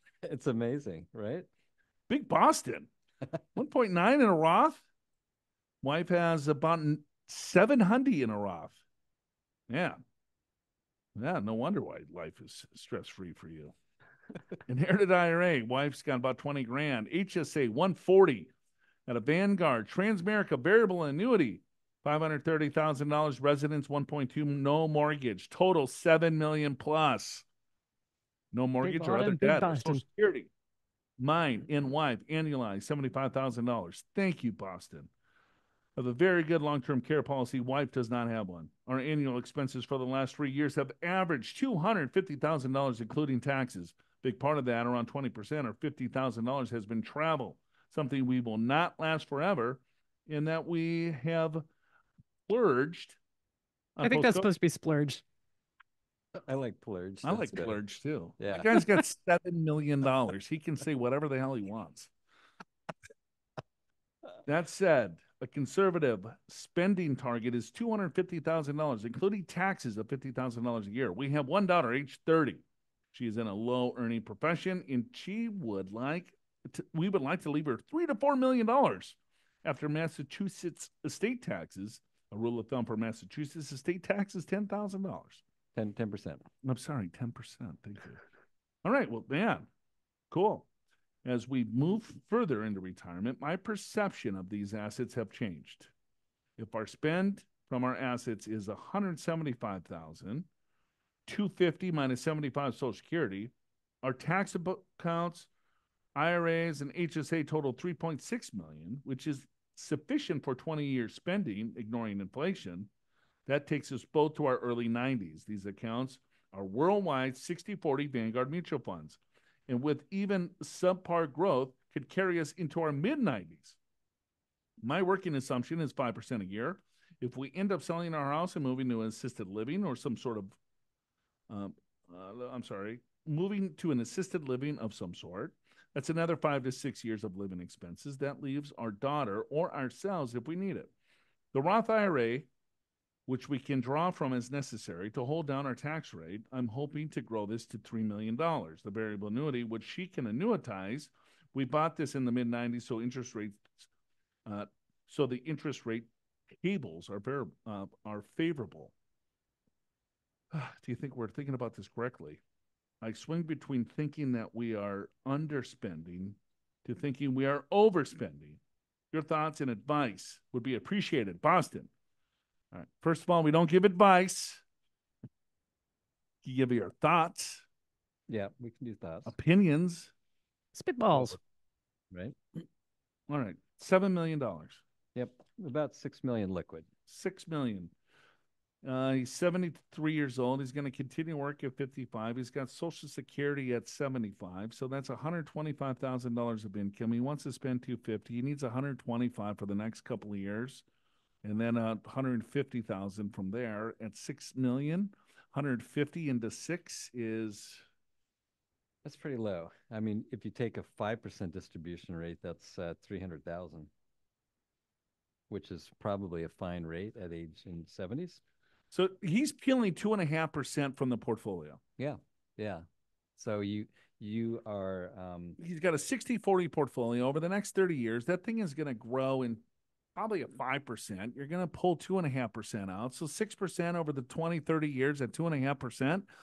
It's amazing, right? Big Boston. 1.9 in a Roth. Wife has about 700 in a Roth. Yeah. Yeah, no wonder why life is stress free for you. Inherited IRA, wife's got about 20 grand. HSA 140 at a Vanguard, Transamerica variable annuity, $530,000, residence 1.2, no mortgage, total 7 million plus. No mortgage or other debt. Social Security. Mine and wife, annualized $75,000. Thank you, Boston. Of a very good long term care policy, wife does not have one. Our annual expenses for the last three years have averaged $250,000, including taxes. Big part of that, around 20% or $50,000, has been travel, something we will not last forever, in that we have splurged. I think that's supposed to be splurged. I like plurge. I like better. splurge too. Yeah. That guy's got seven million dollars. He can say whatever the hell he wants. That said, a conservative spending target is two hundred fifty thousand dollars, including taxes of fifty thousand dollars a year. We have one daughter, age thirty. She is in a low earning profession, and she would like to, we would like to leave her three to four million dollars after Massachusetts estate taxes. A rule of thumb for Massachusetts estate tax is ten thousand dollars. 10 percent. I'm sorry, 10%. Thank you. All right. Well, man, cool. As we move further into retirement, my perception of these assets have changed. If our spend from our assets is 175,000, 250 minus 75 Social Security, our tax abo- accounts, IRAs, and HSA total 3.6 million, which is sufficient for 20 years spending, ignoring inflation. That takes us both to our early 90s. These accounts are worldwide 60 40 Vanguard mutual funds. And with even subpar growth, could carry us into our mid 90s. My working assumption is 5% a year. If we end up selling our house and moving to an assisted living or some sort of, um, uh, I'm sorry, moving to an assisted living of some sort, that's another five to six years of living expenses. That leaves our daughter or ourselves if we need it. The Roth IRA which we can draw from as necessary to hold down our tax rate. I'm hoping to grow this to $3 million. The variable annuity, which she can annuitize, we bought this in the mid 90s, so interest rates, uh, so the interest rate tables are, ver- uh, are favorable. Do you think we're thinking about this correctly? I swing between thinking that we are underspending to thinking we are overspending. Your thoughts and advice would be appreciated. Boston. All right. First of all, we don't give advice. You give your thoughts, Yeah, we can do thoughts. opinions. Spitballs. Right. All right. Seven million dollars. Yep. About 6 million liquid. Six million. Uh, he's 73 years old. He's going to continue work at 55. He's got Social Security at 75. So that's $125,000 of income. He wants to spend 250. He needs 125 for the next couple of years. And then uh, 150,000 from there at 6 million. 150 into 6 is That's pretty low. I mean, if you take a 5% distribution rate, that's uh, 300,000, which is probably a fine rate at age in 70s. so he's peeling two and a half percent from the portfolio. Yeah. Yeah. So you you are um He's got a 60 40 portfolio over the next 30 years. That thing is going to grow in probably at 5%. You're going to pull 2.5% out. So 6% over the 20, 30 years at 2.5%